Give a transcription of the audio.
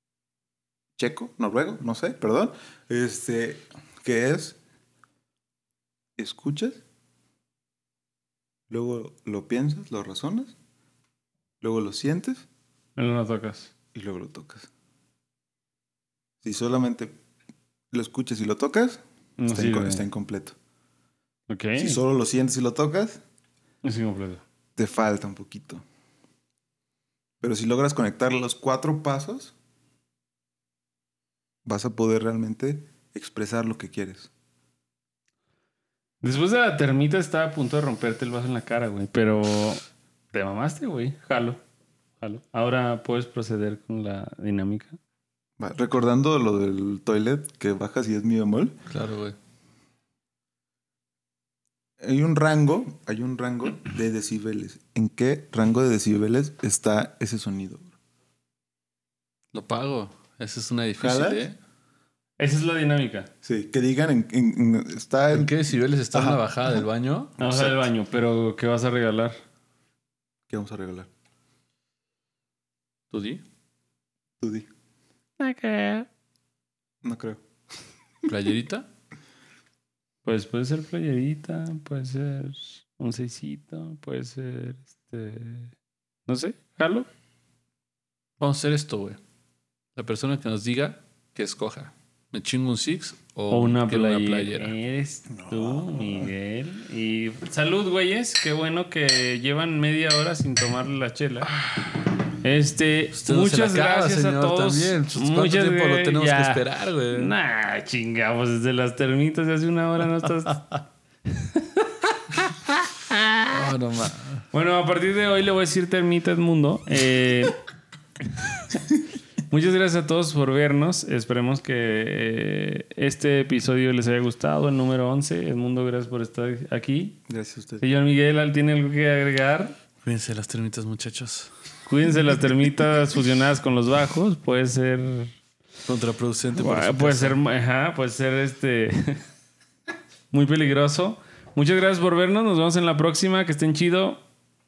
checo, noruego, no sé, perdón, este, que es, escuchas, luego lo piensas, lo razonas, luego lo sientes No lo tocas. y luego lo tocas. Si solamente lo escuchas y lo tocas, No está, inco- está incompleto. Ok. Si solo lo sientes y lo tocas, Es incompleto. te falta un poquito. Pero si logras conectar los cuatro pasos, vas a poder realmente expresar lo que quieres. Después de la termita estaba a punto de romperte el vaso en la cara, güey. Pero te mamaste, güey. Jalo. Jalo. Ahora puedes proceder con la dinámica. Va, Recordando lo del toilet que bajas y es mi bemol, Claro, güey. hay un rango, hay un rango de decibeles. ¿En qué rango de decibeles está ese sonido? Lo pago. Esa es una difícil. ¿eh? Esa es la dinámica. Sí, que digan en, en- en- está en, ¿En qué decibeles está Ajá. una bajada del baño? Vamos al baño, pero ¿qué vas a regalar? ¿Qué vamos a regalar? ¿Tú di? Tú di. No creo. ¿Playerita? Pues puede ser playerita, puede ser un seisito, puede ser este. No sé, jalo. Vamos a hacer esto, güey. La persona que nos diga que escoja. ¿Me chingo un six o, O una, playera? Eres tú, Miguel. Y salud, güeyes. Qué bueno que llevan media hora sin tomar la chela. Este, Usted no se la muchas acaba, gracias señor, a todos. También. ¿Cuánto Muchas tiempo lo tenemos ya. que esperar, güey? Nah, chingamos desde las termitas de hace una hora no estás. Oh, no Bueno, a partir de hoy le voy a decir termitas mundo. Eh, muchas gracias a todos por vernos. Esperemos que eh, este episodio les haya gustado, el número 11. El mundo, gracias por estar aquí. Gracias a usted. Señor Miguel, ¿tiene algo que agregar? Cuídense las termitas, muchachos. Cuídense las termitas fusionadas con los bajos. Puede ser. Contraproducente. por Puede ser, ajá, puede ser este. muy peligroso. Muchas gracias por vernos. Nos vemos en la próxima. Que estén chido.